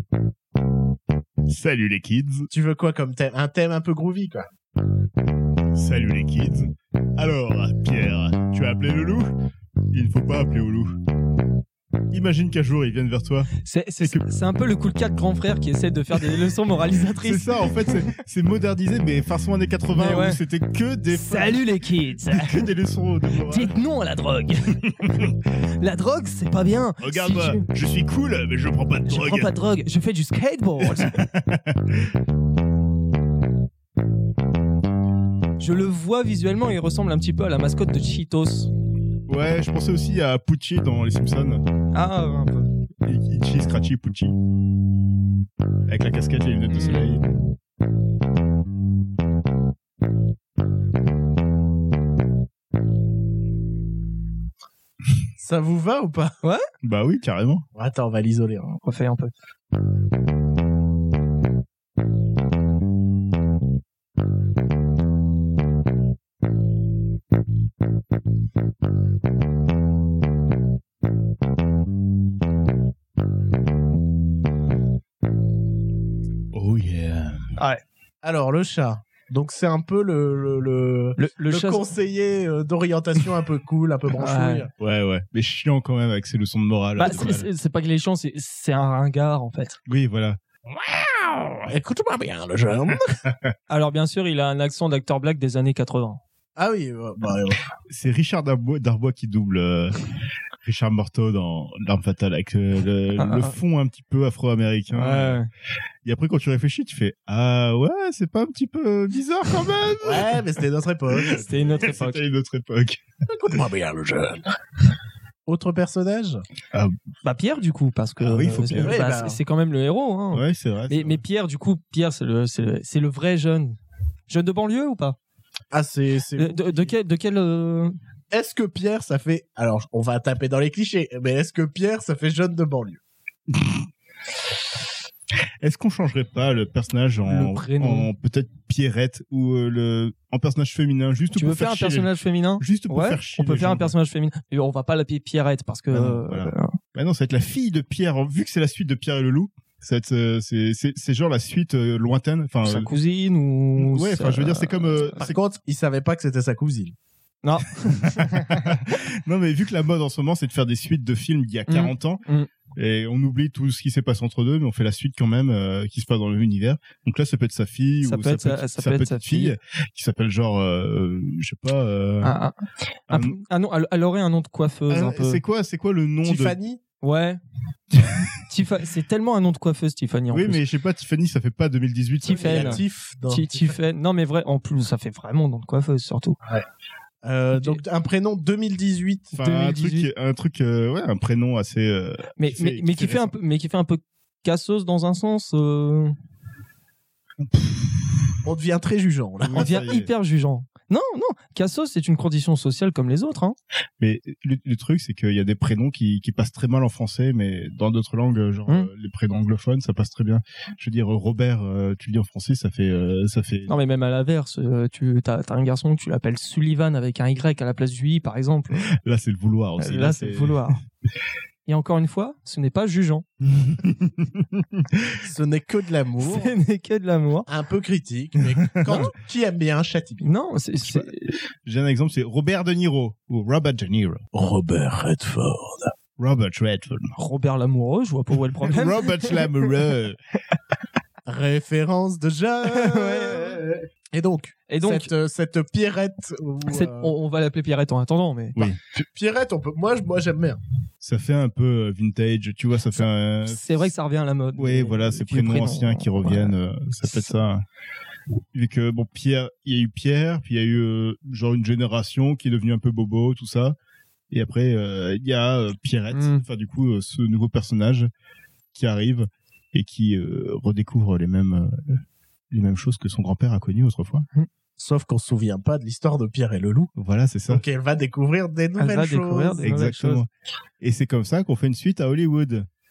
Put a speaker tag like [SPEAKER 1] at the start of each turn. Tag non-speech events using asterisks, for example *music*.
[SPEAKER 1] Salut les kids.
[SPEAKER 2] Tu veux quoi comme thème Un thème un peu groovy, quoi.
[SPEAKER 1] Salut les kids. Alors, Pierre, tu as appelé le loup Il ne faut pas appeler au loup. Imagine qu'un jour ils viennent vers toi.
[SPEAKER 3] C'est c'est- c'est un peu le cool 4 grand frère qui essaie de faire des leçons
[SPEAKER 1] C'est
[SPEAKER 3] *laughs* moralisatrices.
[SPEAKER 1] ça, en fait, c'est- c'est modernisé, mais façon années 80
[SPEAKER 3] Mais ouais.
[SPEAKER 1] où c'était que des
[SPEAKER 3] Salut les kids
[SPEAKER 1] *laughs* que des leçons de morale.
[SPEAKER 3] Dites non à la *laughs* drogue La drogue, c'est pas bien
[SPEAKER 1] Regarde-moi,
[SPEAKER 3] Si
[SPEAKER 1] je suis cool, mais je prends pas de
[SPEAKER 3] je- je
[SPEAKER 1] drogue.
[SPEAKER 3] prends pas de drogue, je fais du *laughs* skateboard Je le vois visuellement, il ressemble un petit peu à la mascotte de Cheetos.
[SPEAKER 1] Ouais, je pensais aussi à Pucci dans Les Simpsons.
[SPEAKER 3] Ah, un peu.
[SPEAKER 1] Itchy, Scratchy, Pucci. Avec la casquette et les lunettes de soleil.
[SPEAKER 2] Ça vous va ou pas
[SPEAKER 1] Bah oui, carrément.
[SPEAKER 2] Attends, on va l'isoler. hein.
[SPEAKER 3] refait un peu.
[SPEAKER 1] Oh yeah.
[SPEAKER 2] Alors, le chat. Donc, c'est un peu le, le, le,
[SPEAKER 3] Le, le
[SPEAKER 2] le
[SPEAKER 3] chat-
[SPEAKER 2] conseiller euh, d'orientation un peu cool, un *laughs* peu branchouille.
[SPEAKER 1] Ouais, ouais. Mais chiant quand même avec ses leçons de morale.
[SPEAKER 3] Bah,
[SPEAKER 1] C'est
[SPEAKER 3] c'est-
[SPEAKER 1] mal.
[SPEAKER 3] c'est c'est pas que les chants, c'est- c'est un ringard en fait.
[SPEAKER 1] Oui, voilà.
[SPEAKER 2] Écoute-moi bien, le jeune.
[SPEAKER 3] Alors bien sûr, il a un accent d'acteur black des années 80.
[SPEAKER 2] ah oui, euh, bah, euh,
[SPEAKER 1] C'est Richard Darbois, Darbois qui double euh, *laughs* Richard Morteau dans L'Arme Fatale avec euh, le, le
[SPEAKER 3] *laughs*
[SPEAKER 1] fond un petit peu afro-américain. Et après, quand tu réfléchis, tu fais Ah ouais, c'est pas un petit peu bizarre quand
[SPEAKER 3] *laughs*
[SPEAKER 1] même
[SPEAKER 2] ouais, mais c'était notre époque.
[SPEAKER 3] C'était
[SPEAKER 1] *laughs*
[SPEAKER 3] une autre époque.
[SPEAKER 1] C'était une autre époque.
[SPEAKER 2] *laughs* Écoute-moi bien, le jeune. Autre personnage
[SPEAKER 3] Bah Pierre du coup, parce que
[SPEAKER 1] Ah oui, il faut
[SPEAKER 3] euh, c'est-
[SPEAKER 1] Pierre.
[SPEAKER 3] bah,
[SPEAKER 2] Ouais, bah.
[SPEAKER 3] c'est- c'est quand même le héros. Hein.
[SPEAKER 1] Ouais, c'est vrai.
[SPEAKER 3] mais, mais Pierre du coup, Pierre c'est le, c'est le, c'est le vrai jeune. Jeune de banlieue ou pas
[SPEAKER 2] Ah, c'est. c'est-
[SPEAKER 3] de, de- de quel, de quel euh,
[SPEAKER 2] Est-ce que Pierre, ça fait. Alors, on va taper dans les clichés, mais est-ce que Pierre, ça fait jeune de banlieue
[SPEAKER 1] Est-ce qu'on changerait pas le personnage en,
[SPEAKER 3] Le prénom.
[SPEAKER 1] en peut-être Pierrette ou euh, le en personnage féminin juste
[SPEAKER 3] Tu
[SPEAKER 1] pour
[SPEAKER 3] veux faire un
[SPEAKER 1] chier les-
[SPEAKER 3] personnage féminin
[SPEAKER 1] juste pour
[SPEAKER 3] Ouais,
[SPEAKER 1] faire chier
[SPEAKER 3] on peut
[SPEAKER 1] les
[SPEAKER 3] faire
[SPEAKER 1] gens.
[SPEAKER 3] un personnage féminin. Et on va pas l'appeler Pierrette parce que
[SPEAKER 1] Ah non,
[SPEAKER 3] euh,
[SPEAKER 1] voilà. Bah non, ça va être la fille de Pierre vu que c'est la suite de Pierre et le loup. ça va être, euh, C'est c'est- c'est genre la suite euh, lointaine enfin
[SPEAKER 3] sa
[SPEAKER 1] euh,
[SPEAKER 3] cousine ou
[SPEAKER 1] Ouais,
[SPEAKER 3] sa-
[SPEAKER 1] enfin je veux dire c'est comme euh,
[SPEAKER 2] Par
[SPEAKER 1] c'est-
[SPEAKER 2] contre, il savait pas que c'était sa cousine.
[SPEAKER 1] non mais vu que la mode en ce moment c'est de faire des suites de films d'il y a 40 ans
[SPEAKER 3] Mm.
[SPEAKER 1] et on oublie tout ce qui s'est passé entre deux mais on fait la suite quand même euh, qui se passe dans le même univers. Donc là ça peut être sa fille
[SPEAKER 3] Ça
[SPEAKER 1] ou
[SPEAKER 3] peut être sa- ça peut être sa
[SPEAKER 1] petite qui s'appelle genre euh, je sais pas euh,
[SPEAKER 3] un- un- un-
[SPEAKER 1] un-
[SPEAKER 3] ah non, elle, elle aurait un nom de coiffeuse
[SPEAKER 1] Ah,
[SPEAKER 3] un peu.
[SPEAKER 1] C'est quoi, c'est quoi le nom
[SPEAKER 2] Tiffany
[SPEAKER 1] *laughs*
[SPEAKER 3] Ouais. Tifa- c'est tellement un nom de coiffeuse Tiffany
[SPEAKER 1] de
[SPEAKER 3] en
[SPEAKER 1] Oui,
[SPEAKER 3] plus.
[SPEAKER 1] mais je sais pas, Tiffany, ça fait pas 2018.
[SPEAKER 3] Tiffany.
[SPEAKER 2] Il y a Tiff dans-
[SPEAKER 3] Ti- Tiffany. Non mais vrai, en plus ça fait vraiment nom de coiffeuse surtout.
[SPEAKER 1] Ah,
[SPEAKER 2] Euh, donc, un prénom 2018.
[SPEAKER 1] Enfin, un truc,
[SPEAKER 3] 2018.
[SPEAKER 1] un truc, euh, ouais, un prénom assez. euh,
[SPEAKER 3] Mais
[SPEAKER 1] Qui fait-
[SPEAKER 3] mais,
[SPEAKER 1] qui
[SPEAKER 3] mais
[SPEAKER 1] fait
[SPEAKER 3] qui fait un
[SPEAKER 1] récent.
[SPEAKER 3] peu mais qui fait un peu cassos dans un sens euh,
[SPEAKER 2] On devient très jugeant, là.
[SPEAKER 3] on
[SPEAKER 1] oui, ça
[SPEAKER 3] devient
[SPEAKER 1] y est.
[SPEAKER 3] hyper jugeant. Non non, cassos c'est une condition sociale comme les autres hein.
[SPEAKER 1] Mais le, le truc, c'est qu'il y a des prénoms qui, qui passent très mal en français, mais dans d'autres langues, genre
[SPEAKER 3] Hum.
[SPEAKER 1] euh, les prénoms anglophones, ça passe très bien. Je veux dire, Robert, euh, tu le dis en français, ça fait, euh, ça fait.
[SPEAKER 3] Non mais même à l'inverse, euh, tu t'as as un garçon tu l'appelles Sullivan avec un y à la place du i par exemple.
[SPEAKER 1] Ah, Là, c'est le vouloir aussi.
[SPEAKER 3] Là c'est le vouloir. Et encore une fois, ce n'est pas jugeant,
[SPEAKER 2] Ce n'est que de l'amour.
[SPEAKER 3] *laughs* ce n'est que de l'amour.
[SPEAKER 2] Un peu critique, mais quand, qui aime bien, châtie bien.
[SPEAKER 3] Non, c'est c'est-
[SPEAKER 1] J'ai un exemple, c'est Robert De Niro ou Robert De Niro,
[SPEAKER 2] Robert Redford.
[SPEAKER 1] Robert Redford,
[SPEAKER 3] Robert l'amoureux, je vois pas où est le problème.
[SPEAKER 1] Robert Lamoureux.
[SPEAKER 2] Référence de
[SPEAKER 3] *laughs*
[SPEAKER 2] Jean.
[SPEAKER 3] Ouais.
[SPEAKER 2] Et donc,
[SPEAKER 3] Et donc,
[SPEAKER 2] cette, euh, cette Pierrette. ou,
[SPEAKER 3] cette-
[SPEAKER 2] euh,
[SPEAKER 3] on, on va l'appeler Pierrette en attendant, mais
[SPEAKER 2] Pi- Pierrette, on peut. Moi, je- moi, j'aime bien.
[SPEAKER 1] ça fait un peu euh, vintage, tu vois, ça fait un.
[SPEAKER 3] c'est vrai que ça revient à la mode.
[SPEAKER 1] euh, Oui, voilà, ces
[SPEAKER 3] Euh, vieux hein,
[SPEAKER 1] prénoms anciens qui reviennent, euh, ça peut être ça. Vu que, bon, Pierre, il y a eu Pierre, puis il y a eu, euh, genre, une génération qui est devenue un peu bobo, tout ça. Et après, euh, il y a euh, Pierrette,
[SPEAKER 3] Mm.
[SPEAKER 1] enfin, du coup, euh, ce nouveau personnage qui arrive, et qui euh, redécouvre les mêmes, euh, les mêmes choses que son grand-père a connues autrefois.
[SPEAKER 2] Sauf qu'on se souvient pas de l'histoire de Pierre et le loup.
[SPEAKER 1] Voilà, c'est ça.
[SPEAKER 2] *laughs* Donc elle va découvrir des nouvelles
[SPEAKER 3] va
[SPEAKER 2] choses.
[SPEAKER 3] découvrir des- nouvelles
[SPEAKER 1] Exactement. Et c'est comme ça qu'on fait une suite à Hollywood.